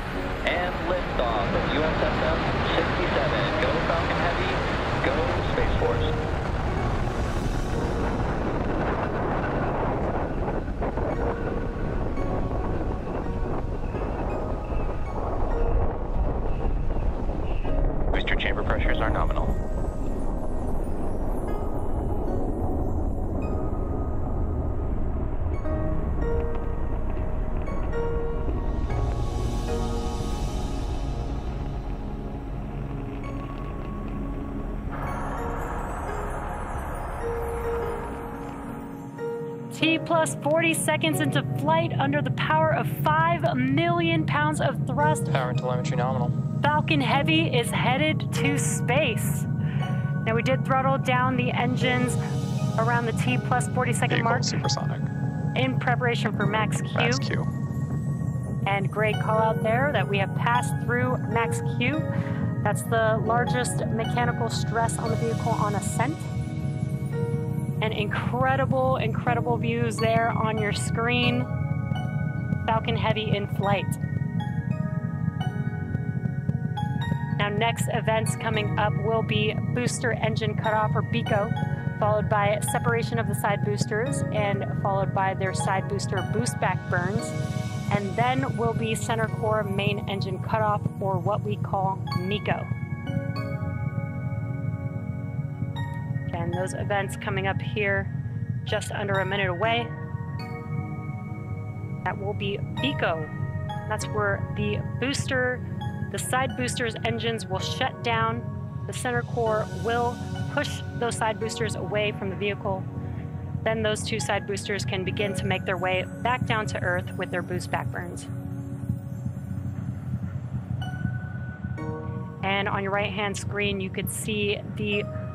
And liftoff of USSF 67. Go Falcon Heavy. Go Space Force. Plus 40 seconds into flight under the power of 5 million pounds of thrust. Power and telemetry nominal. Falcon Heavy is headed to space. Now we did throttle down the engines around the T plus 40 second Vehicle mark. supersonic. In preparation for Max Q. Max Q. And great call out there that we have passed through Max Q. That's the largest mechanical stress on the vehicle on ascent and incredible, incredible views there on your screen. Falcon Heavy in flight. Now, next events coming up will be booster engine cutoff or BECO, followed by separation of the side boosters, and followed by their side booster boost back burns. And then will be center core main engine cutoff, or what we call MECO. And those events coming up here just under a minute away. That will be BECO. That's where the booster, the side boosters engines will shut down. The center core will push those side boosters away from the vehicle. Then those two side boosters can begin to make their way back down to Earth with their boost back burns. And on your right hand screen, you could see the